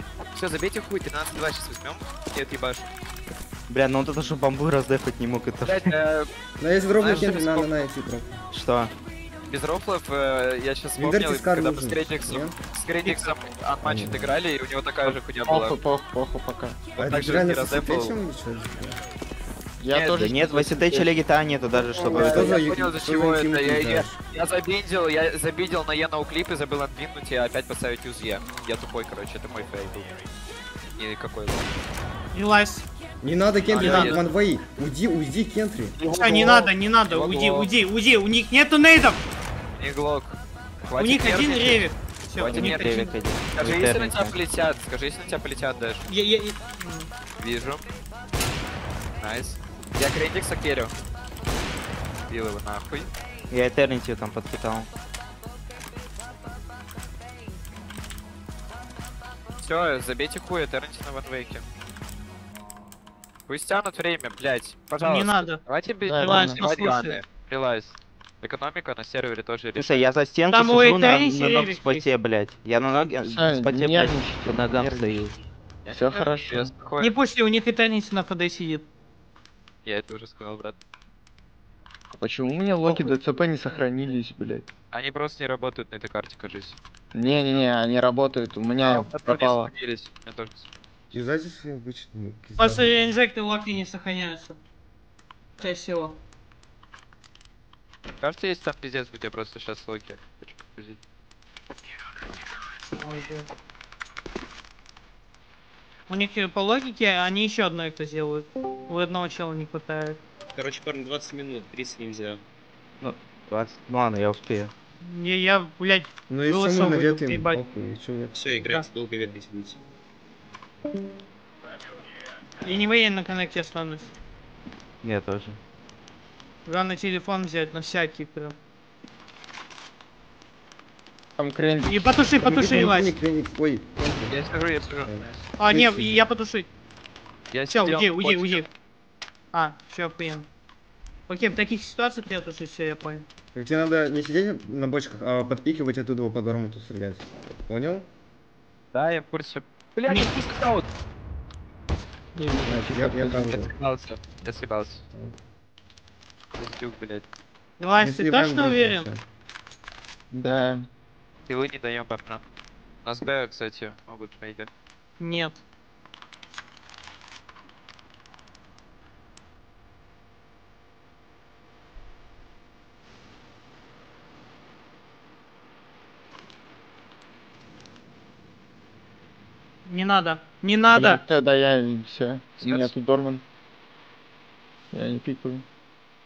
Все, забейте хуй, 13 2 сейчас возьмем. И отъебашим. Бля, ну вот это что бомбу раздефать не мог, это... Блять, э, Да, если дроп на Знаешь, Кентри, на, на, сколько- на, эти дроп. Что? Без рофлов э, я сейчас вспомнил, когда мы с Нет? с Кредиксом Unmatched играли, и у него такая же хуйня была. Похуй, похуй, похуй, пока. А так же не что? Я Нет, тоже... Да нет, в ACT челегита нету даже, чтобы... Я понял, за чего это. Я, я, пиздаж? я забиндил, я забидел на Е клип и забыл отвинуть и опять поставить юз. Я тупой, короче, это мой фейл был. Никакой лох. Релайз. Не надо Кентри, А, надо нет. ванвей. Уйди, уйди, Кентри. Всё, не надо, не надо, уйди, уйди, уйди. У них нету нейдов. Не глок. У Хватит них один нервничать. ревик. Все, у Хватит них нервничать. один. Ревик один. Скажи, если на тебя полетят, скажи, если на тебя полетят, Дэш. Я, я, я- Вижу. Найс. Я Крендикса керю. Бил его нахуй. Я Этернити там подпитал. Все, забейте хуй, Этернити на ванвейке. Пусть тянут время, блять. Пожалуйста. не надо. Давайте. Да, послушай. ганы. Релайз. Экономика на сервере тоже решает. Слушай, я за стенку Там у сижу на, на ног споте, блядь. Я на ноги споте, блядь, по ногам стою. Все хорошо. Я. Не пусти, у них и теннис на ФД сидит. Я это уже сказал, брат. А Почему у меня локи ДЦП не сохранились, блядь? Они просто не работают на этой карте, кажись. Не-не-не, они работают, у меня А, пропало. сохранились, мне тоже. Юзайте свои обычные. После инжекты локи не сохраняются. Чаще всего. Кажется, есть там пиздец, у тебя просто сейчас локи. Хочу погрузить. Ой. У них э, по логике они еще одно это сделают. У одного чела не хватает. Короче, парни, 20 минут, 30 нельзя. 20. Ну ладно, я успею. Я, я блядь, Ну если Голосовой, мы наветрим, ебать. нет. Все, играйте, долго верно сидите. И не я на коннекте останусь. Я тоже. Главное телефон взять на всякий прям. Там крен... И потуши, потуши, креник, Ой, Я скажу, я скажу. А, не, я потуши. Я Все, уйди, уйди, уйди. А, все, понял. Окей, в таких ситуациях я тушить, все, я понял. так тебе надо не сидеть на бочках, а подпихивать оттуда по дормуту стрелять. Понял? Да, я в курсе. Блядь, Не. я аут. Значит, я, я Я правда. съебался. Я съебался. Пиздюк, блядь. Вась, Если ты точно уверен? Да. Пилы не даем папа. У нас Б, кстати, могут пойти. Нет. Не надо, не надо. Блядь, Тогда я все. Съётся? Нету Дорман. Я не пикаю.